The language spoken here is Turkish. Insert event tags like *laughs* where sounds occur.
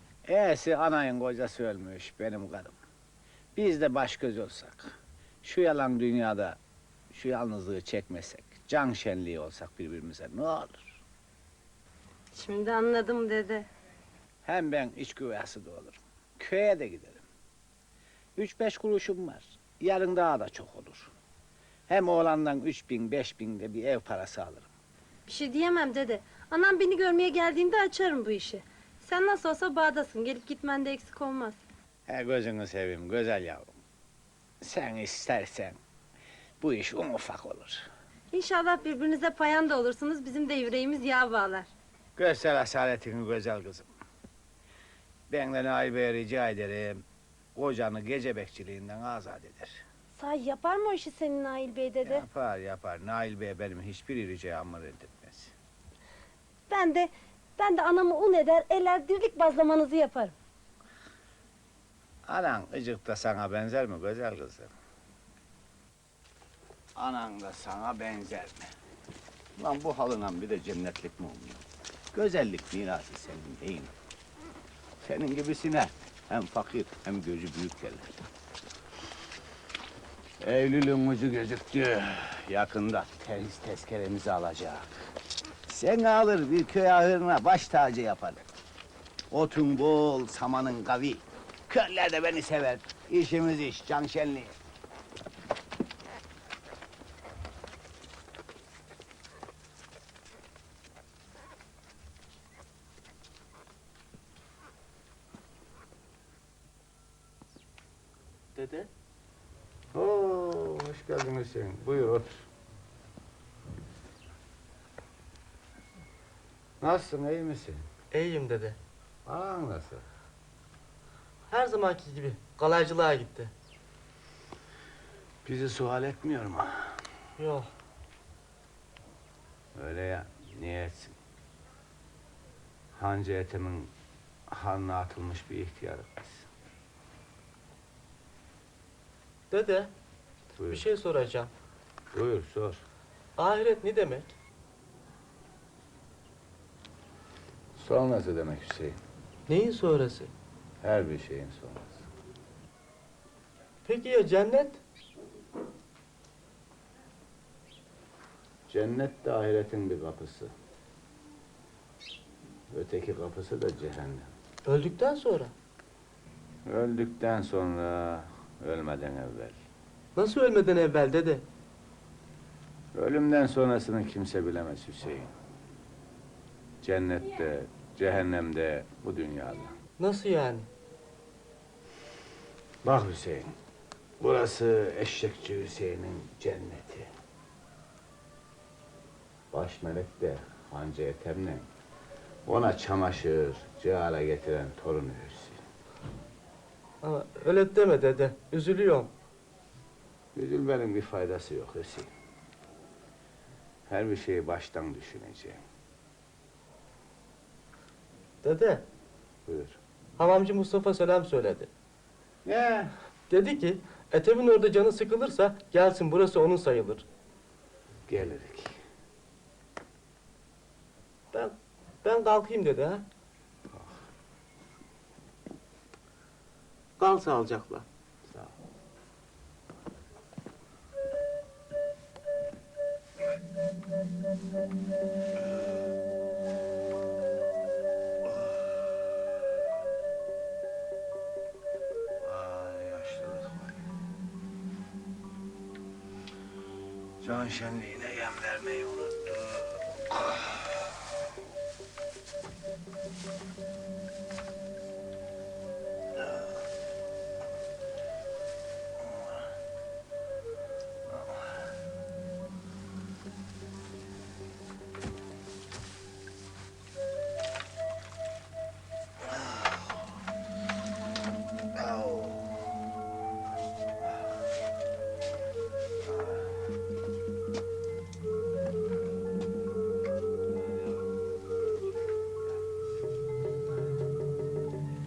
*laughs* E'si anayın kocası ölmüş benim karım. Biz de baş göz olsak, şu yalan dünyada şu yalnızlığı çekmesek, can şenliği olsak birbirimize ne olur? şimdi anladım dede. Hem ben iç güveyası da olurum. Köye de giderim. Üç beş kuruşum var. Yarın daha da çok olur. Hem oğlandan üç bin, beş bin de bir ev parası alırım. Bir şey diyemem dede. Anam beni görmeye geldiğinde açarım bu işi. Sen nasıl olsa bağdasın, gelip gitmen de eksik olmaz. He gözünü seveyim, güzel yavrum. Sen istersen bu iş un ufak olur. İnşallah birbirinize payan da olursunuz, bizim de yüreğimiz yağ bağlar. Göster asaletini güzel kızım. Benden Nail Bey'e rica ederim. Kocanı gece bekçiliğinden azat eder. Sahi yapar mı o işi senin Nail Bey dede? Yapar yapar. Nail Bey benim hiçbir ricamı reddetmez. Ben de, ben de anamı un eder, eller dirlik bazlamanızı yaparım. Anan ıcık da sana benzer mi güzel kızım? Anan da sana benzer mi? Lan bu halına bir de cennetlik mi olmuyor? Güzellik mirası senin değil mi? Senin gibisine hem fakir hem gözü büyük gelir. Eylül'ün ucu gözüktü. Yakında tez tezkeremizi alacak. Sen alır bir köy ahırına baş tacı yapar. Otun bol, samanın kavi. Köller de beni sever. İşimiz iş, can şenliği. Dede, hoş geldin Hüseyin. Buyur otur. Nasılsın, iyi misin? iyiyim dede. Anan nasıl? Her zamanki gibi kalaycılığa gitti. Bizi sual etmiyor mu? Yok, Öyle ya, niye etsin? Hancı Ethem'in hanına atılmış bir ihtiyarı dede Buyur, bir şey soracağım. buyur sor. Ahiret ne demek? Sonrası demek Hüseyin. Neyin sonrası? Her bir şeyin sonrası. Peki ya cennet? Cennet de ahiretin bir kapısı. Öteki kapısı da cehennem. Öldükten sonra. Öldükten sonra, ölmeden evvel. Nasıl ölmeden evvel dede? Ölümden sonrasını kimse bilemez Hüseyin. Cennette, cehennemde, bu dünyada. Nasıl yani? Bak Hüseyin, burası eşekçi Hüseyin'in cenneti. Baş melek de Hancı Ethem'le ona çamaşır, cihara getiren torunu Hüseyin. Ama öyle deme dede, üzülüyorum. Üzülmenin bir faydası yok Hüseyin. Her bir şeyi baştan düşüneceğim. Dede, Buyur. hamamcı Mustafa selam söyledi. Ne? Dedi ki, Ethem'in orada canı sıkılırsa gelsin burası onun sayılır. Gelirik. Ben ben kalkayım dedi ha. Kal sağlıcakla. Can şenliğine yem vermeyi unuttuk.